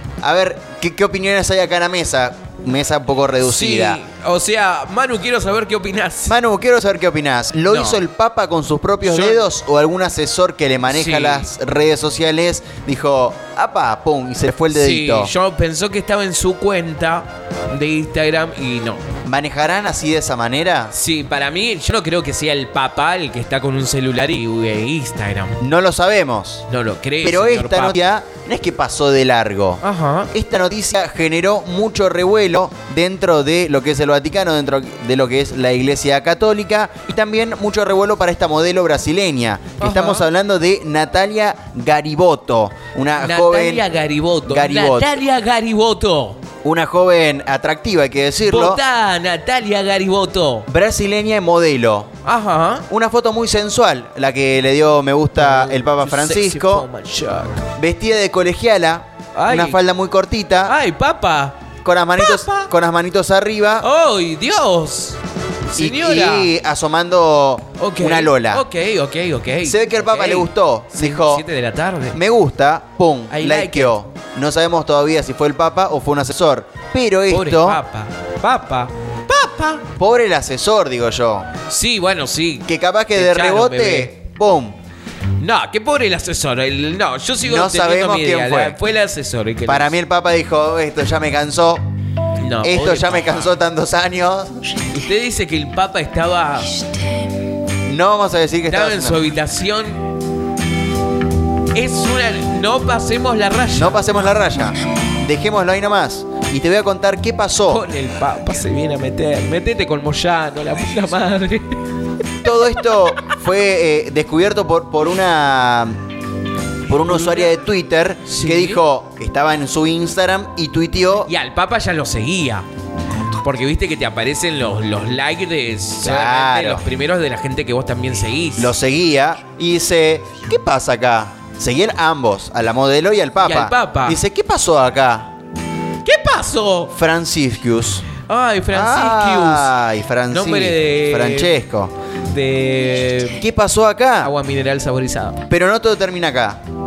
a ver, ¿qué, qué opiniones hay acá en la mesa? Mesa un poco reducida. Sí, o sea, Manu, quiero saber qué opinás. Manu, quiero saber qué opinás. ¿Lo No. hizo el Papa con sus propios Yo- dedos o algún asesor que le maneja Sí. las redes sociales dijo, apa, pum, y se le fue el sí, dedito? yo pensó que estaba en su cuenta de Instagram y no. ¿Manejarán así de esa manera? Sí, para mí, yo no creo que sea el papa el que está con un celular y eh, Instagram. No lo sabemos. No lo creo. Pero señor esta papa. Ah. noticia no es que pasó de largo. Ajá. Esta noticia generó mucho revuelo dentro de lo que es el Vaticano, dentro de lo que es la Iglesia Católica y también mucho revuelo para esta modelo brasileña. Ajá. Estamos hablando de Natalia Gariboto, una joven Natalia Gariboto. Gariboto. Natalia Gariboto. Una joven atractiva, hay que decirlo. Votá, Natalia Gariboto. Brasileña y modelo. Ajá. Una foto muy sensual, la que le dio me gusta el Papa Francisco. Sexy woman shark. Vestida de colegiala. Ay. Una falda muy cortita. Ay, papa. Con las manitos, Papa. con las manitos arriba. ¡Ay, Dios! y- Señora. Y, asomando Ok, una lola. Ok, ok, ok. Se ve que al Papa ok. le gustó. Sí, Dijo- Siete de la tarde. Me gusta, pum, I like likeó. No sabemos todavía si fue el Papa o fue un asesor. Pero Pobre esto, papa. Papa. Papa. pobre el asesor, digo yo. Sí, bueno, sí. Que capaz que Te de echaron, rebote, bebé. pum, No, qué pobre el asesor. el- no, yo sigo No entendiendo sabemos mi quién idea, fue. la- fue el asesor. el que Para lo mí hizo. el Papa dijo, esto ya me cansó, No, esto pobre ya me papa. cansó tantos años. Usted dice que el papa estaba, No vamos a decir que estaba estaba en su habitación. Es una. No pasemos la raya. No pasemos la raya, dejémoslo ahí nomás. Y te voy a contar qué pasó. Con el papa se viene a meter. Metete con Moyano, la puta madre. Todo esto fue eh, descubierto por, por una... Por una usuaria de Twitter Sí. que dijo que estaba en su Instagram y tuiteó Y al Papa ya lo seguía. Porque viste que te aparecen los, los likes de solamente Claro. los primeros de la gente que vos también seguís. Lo seguía y dice, ¿qué pasa acá? Seguían ambos, a la modelo y al Papa. al Papa. Dice, ¿qué pasó acá? ¿Qué pasó? Franciscus. Ay, Franciscus. Ay, Francis. Nombre de- Francesco. De ¿Qué pasó acá? agua mineral saborizada. Pero no todo termina acá.